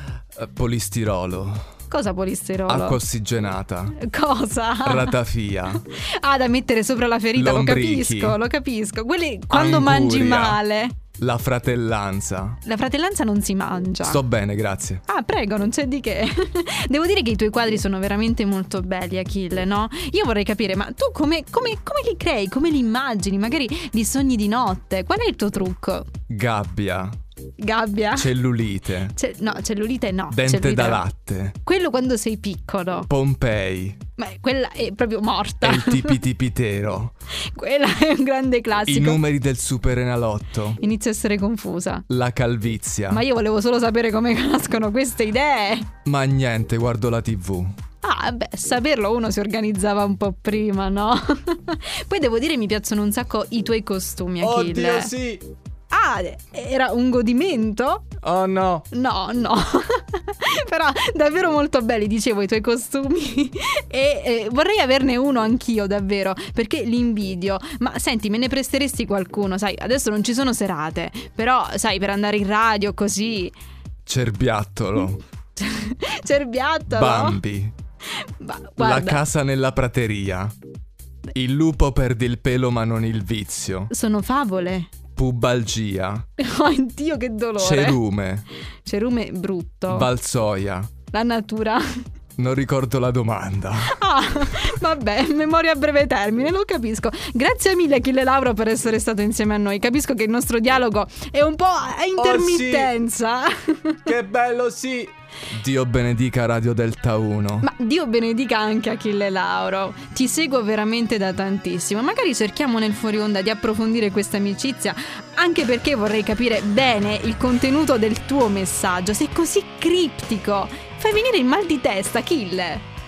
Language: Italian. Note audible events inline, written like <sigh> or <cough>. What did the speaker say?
Eh, Polistirolo, Cosa polisterolo? acqua ossigenata, Ah. Cosa? ratafia, Ah, da mettere sopra la ferita, Lombrichi. lo capisco, lo capisco. Quelli quando Anguria. mangi male, la fratellanza. la fratellanza non si mangia. Sto bene, grazie. Ah, prego, non c'è di che. <laughs> Devo dire che i tuoi quadri sono veramente molto belli, Achille, no? Io vorrei capire, ma tu come, come- come li crei? Come li immagini? Magari di sogni di notte? Qual è il tuo trucco? Gabbia, Gabbia? cellulite, Ce- no, cellulite no. dente Ah. cellulite da no. latte, Quello quando sei piccolo, Pompei, ma quella è proprio morta. e il tipitipitero, <laughs> quella è un grande i classico. numeri del superenalotto, Inizio a essere confusa. la calvizia. Ma io volevo solo sapere come <laughs> nascono queste idee. Ma niente, guardo la tv. Ah, beh, saperlo uno si organizzava un po' prima, no? <laughs> Poi devo dire mi piacciono un sacco i tuoi costumi, Achille. sì! Ah, era un godimento? Oh no! No, no. <laughs> Però davvero molto belli, dicevo, i tuoi costumi. <laughs> e eh, vorrei averne uno anch'io, davvero, perché li invidio. Ma senti, me ne presteresti qualcuno, sai, adesso non ci sono serate, però, sai, per andare in radio così... <laughs> Cerbiattolo, Cerbiattolo. Bambi, Ma, la guarda, casa nella prateria. Il lupo perde il pelo ma non il vizio. sono favole. Pubalgia, <laughs> Oh, Dio, che dolore. cerume, Cerume brutto. balzoia. la natura. <laughs> Non ricordo la domanda. Ah, vabbè, memoria a breve termine, lo capisco. Grazie mille, Achille Lauro, per essere stato insieme a noi. Capisco che il nostro dialogo è un po' a intermittenza. Che bello, sì! Dio benedica Radio Delta 1. Ma Dio benedica anche Achille Lauro. Ti seguo veramente da tantissimo. Magari cerchiamo nel fuori onda di approfondire questa amicizia, anche perché vorrei capire bene il contenuto del tuo messaggio. Sei così criptico. Fai venire il mal di testa, Achille.